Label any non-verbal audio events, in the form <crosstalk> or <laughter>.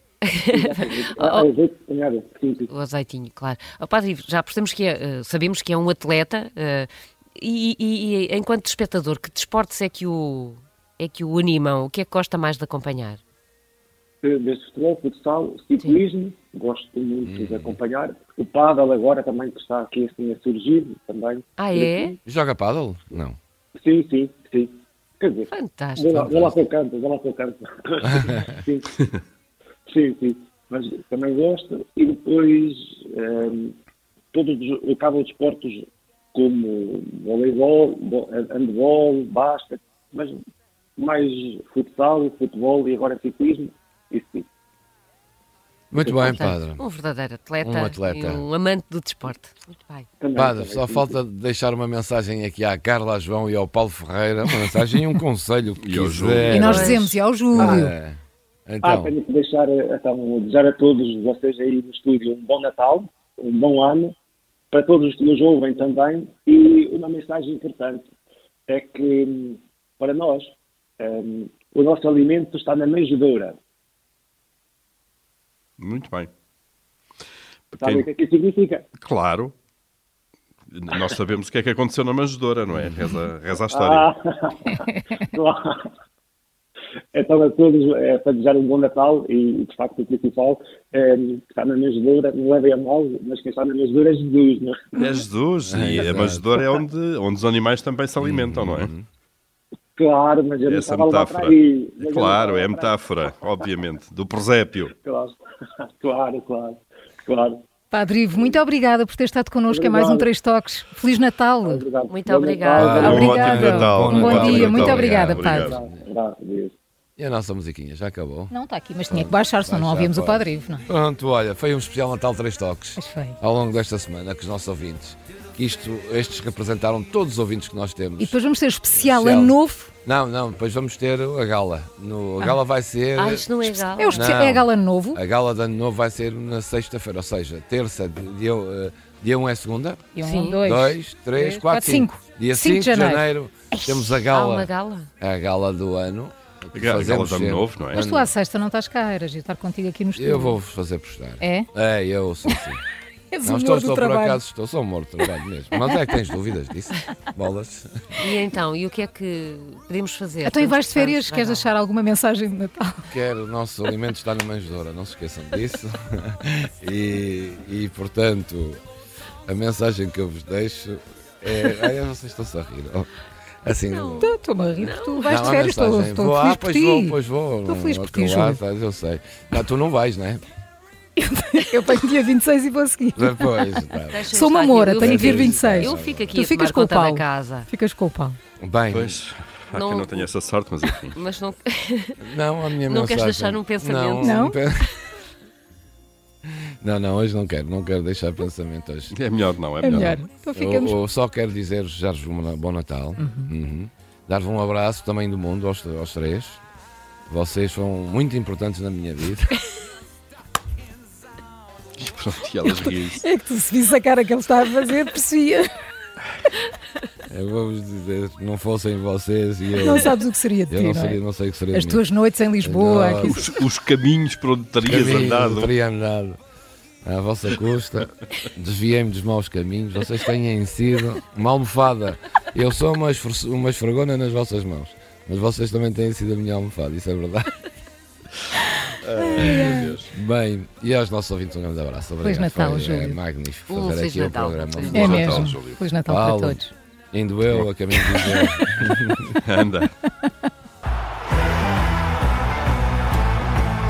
Oh, Ah, eu vou apanhar, sim, sim. O azeitinho, claro. Ó, padre Ivo, já percebemos que é, eh, sabemos que é um atleta eh, e, e- e enquanto espectador, que desportos é que o é que o animam? O que é que gosta mais de acompanhar? desde futebol, futsal, ciclismo, gosto muito Uhum. de acompanhar. O pádel agora também que está aqui assim a surgir também. Ah, Uhum. é? Joga paddle? Não. Sim, sim, sim. Quer dizer, vou Fantástico. lá, vou lá para o canto, vou lá para <laughs> o canto. sim. sim, sim. Mas também gosto. E depois ehm, todos os acabam os esportes como voleibol, bo- handball, basquete, mas mais futsal, futebol e agora ciclismo. Isso sim. Muito bem, padre. Um verdadeiro atleta, Um atleta. e um amante do desporto. Muito bem. Também, Padre, também, só sim, falta deixar uma mensagem aqui à Carla João e ao Paulo Ferreira, uma mensagem e um conselho que E ao quiser. E É, nós Pois. dizemos, e ao Júlio. Ah, Ah, então, tenho que deixar, eh, então, desejar a todos vocês aí no estúdio um bom Natal, um bom ano, para todos os que nos ouvem também. E uma mensagem importante é que, hum, para nós, hum, o nosso alimento está na manjedoura. Muito bem. Sabem Quem- o que é que isso significa? Claro. Nós sabemos o que é que aconteceu na manjedoura, não é? Reza, reza a história. Ah, <laughs> claro. Então, a todos, eh, para desejar um bom Natal e, de facto, o principal, eh, que está na manjedoura, não levem a mal, mas quem está na manjedoura é Jesus, não é? É Jesus. É, E a exato. manjedoura é onde, onde os animais também se alimentam, não é? Claro, mas eu não Essa estava a levar para metáfora. aí. Mas eu não Claro, é estava a a levar para aí. <laughs> metáfora, obviamente, do presépio. Claro, claro, claro. claro. Padre Ivo, muito obrigada por ter estado connosco. É mais um Obrigado. Três Toques. Feliz Natal. Obrigado. Muito Bom obrigada. Natal. Olha, um ótimo Obrigada. Natal. Um bom Natal, dia. Natal. Muito obrigada, Obrigado, Padre. obrigado. Obrigado, adeus. E a nossa musiquinha, já acabou. Não está aqui, mas tinha que baixar, senão não Baixar, ouvimos o claro. Padre Ivo, não é? Pronto, olha, foi um especial Natal Três Toques Mas foi. ao longo desta semana com os nossos ouvintes. Que isto, estes representaram todos os ouvintes que nós temos. E depois vamos ter especial, Especial. ano novo. Não, não, depois vamos ter a gala. No, a gala vai ser. Ah, isto não é galo. É, o especial, Não. é a gala ano novo. A gala de ano novo vai ser na sexta-feira, ou seja, terça, de- dia, eh, dia 1 é segunda, E um, Sim. dois. 2, 3, três, quatro, 4, 5. cinco. Dia Cinco 5 de de janeiro. janeiro temos a Há uma gala, gala? a gala do ano. que A gala de fazemos ano sempre. novo, não é? Mas tu à sexta não estás cá, eras eu estar contigo aqui no estúdio. Eu vou-vos fazer postar. É? É, eu sou sim. És não o estou, humor do estou por trabalho. acaso, estou, sou humor do trabalho mesmo. Mas é que tens dúvidas disso? Bolas. E então, e o que é que podemos fazer? Então, e Temos vais de que estar férias? para a Queres gala. deixar alguma mensagem de Natal? Quero, o nosso alimento está na manjedoura, não se esqueçam <laughs> disso. E, e, portanto, a mensagem que eu vos deixo é. Ai, vocês estão-se a rir. Oh, Assim, não. Então, Estou-me a rir. Tu vais Não, de a férias, estou, mensagem- estou vou, feliz ah, por pois ti. vou, pois vou. Estou Não, feliz por ti, claro, Júlio. tá, Eu sei. Não, tu não vais, não é? Eu tenho dia 26 e vou seguir. Depois, tá. Deixa-me Sou uma estar aqui, moura, eu tenho fico- que vir 26. Eu fico aqui Tu a ficas tomar com o conta Paulo. da casa. Ficas com o pau. Bem, Pois, há Não- quem não tenha essa sorte, mas enfim. Mas não... não, a minha Não mensagem. queres deixar num pensamento? Não, Não? pe- <laughs> Não, não, hoje não quero, não quero deixar pensamento hoje. É melhor não, é É melhor. melhor. não. Então Eu, ficamos. eu só quero dizer já vos um na- bom Natal. Uhum. Dar-vos um abraço também do mundo aos, aos três. Vocês são muito importantes na minha <laughs> vida. E <laughs> pronto, e elas riem-se. É que tu se visse a cara que ele está a fazer, percebia. <laughs> Eu vou-vos dizer, se não fossem vocês e eu. Não sabes o que seria de eu ti, não, não seria, é? não sei o que seria. As de mim. tuas noites em Lisboa. Não. aqui- Os, os caminhos por onde terias Caminho, andado. teria andado à vossa custa, desviei-me dos maus caminhos, vocês têm sido uma almofada. Eu sou uma, esfor- uma esfregona nas vossas mãos, mas vocês também têm sido a minha almofada, isso é verdade. Bem, e aos nossos ouvintes um grande abraço. Obrigado. Feliz Natal, Foi, é Júlio. Uh, magnífico Um fazer Feliz aqui Natal. o programa. Feliz É Bom mesmo. Natal, Júlio. Feliz Natal Paulo. para todos. Indo eu a caminho de Deus. Anda.